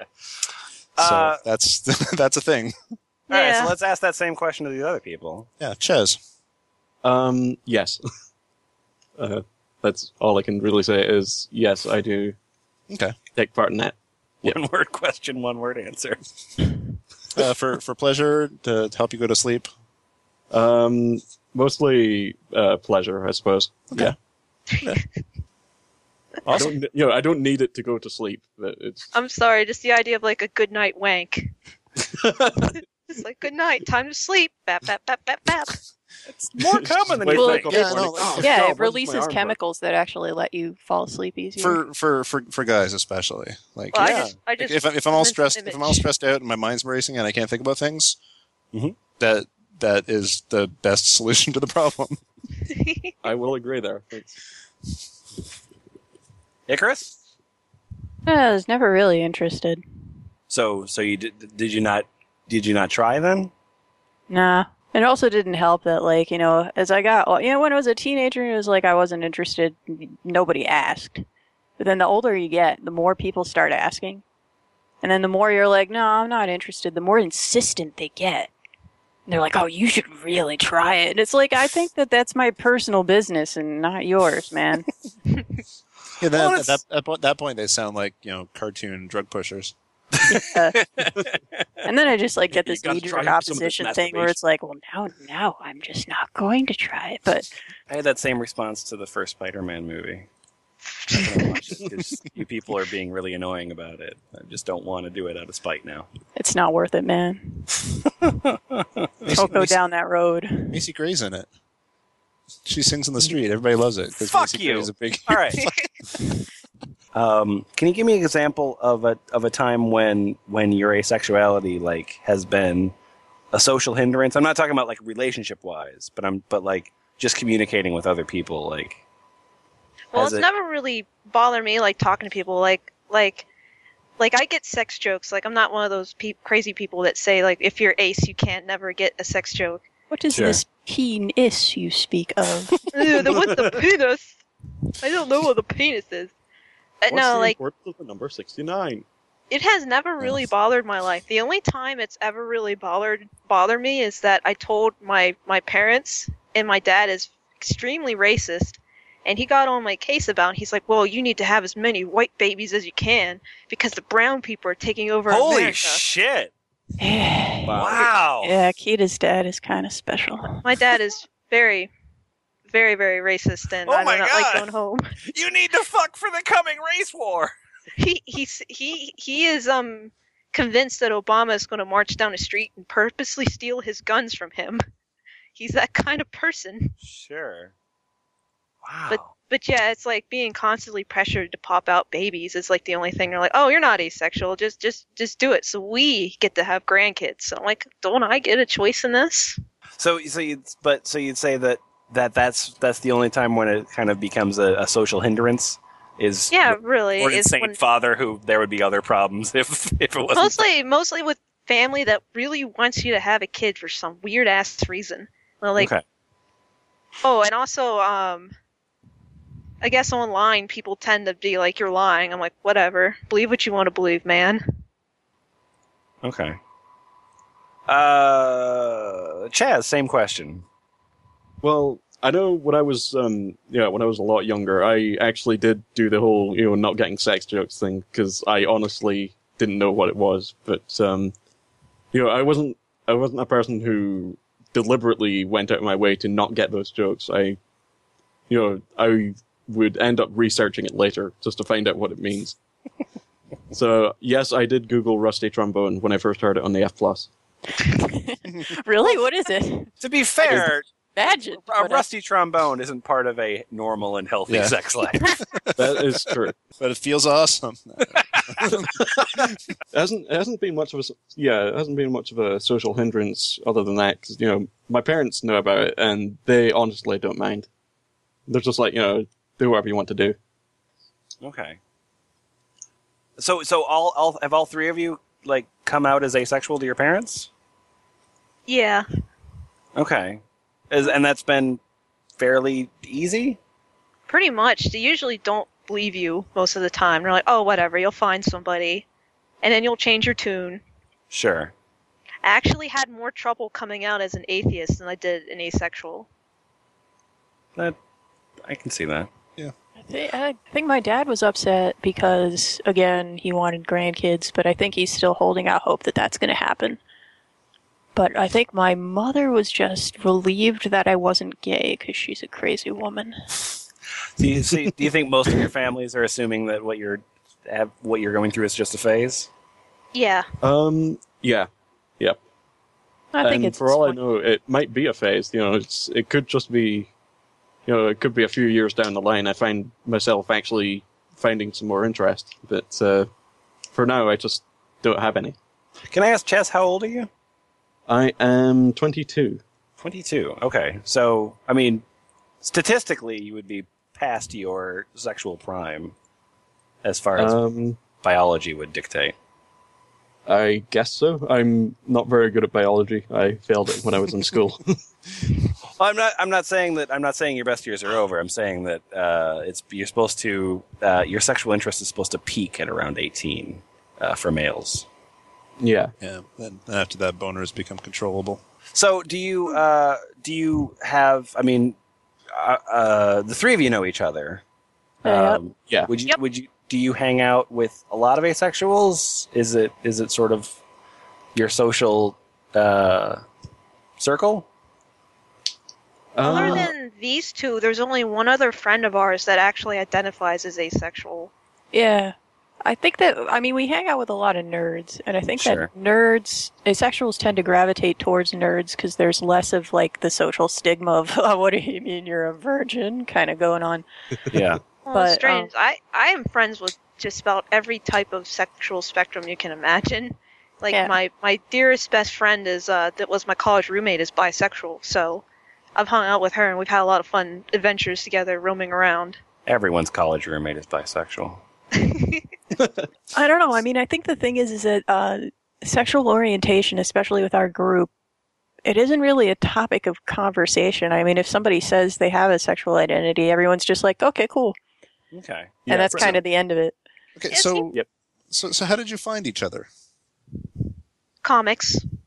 So Uh, that's that's a thing. All right, yeah. so let's ask that same question to the other people. Yeah, Ches. Um, yes. uh, that's all I can really say is yes, I do Okay. take part in that. One word question, one word answer. Uh, for for pleasure to, to help you go to sleep. Um, mostly uh, pleasure, I suppose. Yeah. I don't, you know, I don't need it to go to sleep. But it's I'm sorry, just the idea of like a good night wank. It's like good night, time to sleep. Bap bap bap bap bap. It's more Just common than wait you till I think. wake up Yeah, in the no, morning. Oh, God, yeah, when's it my releases arm broke? chemicals that actually let you fall asleep easier. For for for for guys especially. Like Well, Yeah. I just, I just if, I'm- if I'm all mental stressed, image. if I'm all stressed out and my mind's racing and I can't think about things, Mhm. that that is the best solution to the problem. I will agree there. It's- Icarus. Yeah, I was never really interested. So so you did, did you not did you not try then? Nah. And it also didn't help that, like, you know, as I got, you know, when I was a teenager, it was like I wasn't interested. n- Nobody asked. But then the older you get, the more people start asking. And then the more you're like, no, I'm not interested, the more insistent they get. And they're like, oh, you should really try it. And it's like, I think that that's my personal business and not yours, man. Yeah, then Well, at, it's- that, at po- that point, they sound like you know cartoon drug pushers. Uh, And then I just like get You this gotta knee try jerk some of this opposition thing where it's like, well, now, now I'm just not going to try it. But I had that same response to the first Spider-Man movie. That's what I watched, 'cause you people are being really annoying about it. I just don't want to do it out of spite now. it's not worth it, man. Don't Oh, go down that road. Macy Gray's in it. She sings in the street. Everybody loves it. 'cause Fuck Macy you. Gray is a big. All right. um, can you give me an example of a of a time when when your asexuality like has been a social hindrance? I'm not talking about like relationship wise, but I'm but like just communicating with other people. Like, well, as it's a- never really bothered me like talking to people. Like like like I get sex jokes. Like I'm not one of those pe- crazy people that say like if you're ace, you can't never get a sex joke. What is Sure. this penis you speak of? Ew, the, what's the penis? I don't know what the penis is. Uh, what's no, the like importance of the number sixty-nine? it has never really bothered my life. The only time it's ever really bothered bothered me is that I told my my parents and my dad is extremely racist and he got on my case about it. he's like, "Well, you need to have as many white babies as you can because the brown people are taking over holy America." shit! yeah, Wow. Oh. Kita's dad is kind of special. my dad is very very very racist and Oh I do my not like God. going home. You need to fuck for the coming race war. He he's he he is um convinced that Obama is going to march down the street and purposely steal his guns from him. He's that kind of person. Sure. Wow. But- But yeah, it's like being constantly pressured to pop out babies is like the only thing. They're like, "Oh, you're not asexual. Just just just do it." So we get to have grandkids. So I'm like, "Don't I get a choice in this?" So, so you, but so you'd say that that that's that's the only time when it kind of becomes a, a social hindrance is Yeah, really. or is insane when- father who there would be other problems if if it wasn't mostly mostly with family that really wants you to have a kid for some weird ass reason. Well, like okay. oh, and also um, I guess online people tend to be like you're lying. I'm like whatever, believe what you want to believe, man. Okay. Uh, Chaz, same question. Well, I know when I was um yeah when I was a lot younger, I actually did do the whole you know not getting sex jokes thing because I honestly didn't know what it was, but um you know I wasn't I wasn't a person who deliberately went out of my way to not get those jokes. I you know I would end up researching it later just to find out what it means. so yes, I did Google rusty trombone when I first heard it on the F plus. really? What is it? To be fair, Imagine. a what rusty trombone isn't part of a normal and healthy Yeah. sex life. That is true. But it feels awesome. It hasn't it hasn't been much of a s- yeah it hasn't been much of a social hindrance other than that 'cause, you know my parents know about it and they honestly don't mind they're just like you know do whatever you want to do okay. So, so all, all have all three of you like come out as asexual to your parents? Yeah, Okay. Is, and that's been fairly easy. pretty much. They usually don't believe you most of the time. They're like, oh, whatever, you'll find somebody, and then you'll change your tune. Sure. I actually had more trouble coming out as an atheist than I did an asexual. That I can see that. I thi- I think my dad was upset because, again, he wanted grandkids, but I think he's still holding out hope that that's going to happen. But I think my mother was just relieved that I wasn't gay because she's a crazy woman. Do you see? do you think most of your families are assuming that what you're have, what you're going through is just a phase? Yeah, um yeah I think and it's for all I fine. know it might be a phase you know it's it could just be you know it could be a few years down the line I find myself actually finding some more interest but uh, for now I just don't have any Can I ask, Chess, how old are you? I am 22 22. Okay. So, I mean, statistically, you would be past your sexual prime as far as um biology would dictate. I guess so. I'm not very good at biology. I failed it when I was in school. Well, I'm not. I'm not saying that. I'm not saying your best years are over. I'm saying that uh, it's you're supposed to. Uh, your sexual interest is supposed to peak at around 18 uh, for males. yeah. Yeah. Then then after that, boners become controllable. So, do you uh, do you have? I mean, uh, uh, the three of you know each other. uh, Um, Yeah. Yeah. Would you? Yep. Would you? Do you hang out with a lot of asexuals? Is it? Is it sort of your social uh, circle? Other Uh. Ah, than these two, there's only one other friend of ours that actually identifies as asexual. Yeah. I think that, I mean, we hang out with a lot of nerds, and I think Sure. that nerds, asexuals tend to gravitate towards nerds because there's less of like the social stigma of, oh, what do you mean you're a virgin kind of going on. Yeah. Well, But, um, it's Oh, strange. I I am friends with just about every type of sexual spectrum you can imagine. Like Yeah. my my dearest best friend is uh that was my college roommate is bisexual, so I've hung out with her and we've had a lot of fun adventures together roaming around. Everyone's college roommate is bisexual. I don't know. I mean, I think the thing is, is that uh, sexual orientation, especially with our group, it isn't really a topic of conversation. I mean, if somebody says they have a sexual identity, everyone's just like, okay, cool, Okay. Yeah, and that's right. kind of the end of it. Okay. Yes, So, yep. so, so how did you find each other? Comics, uh,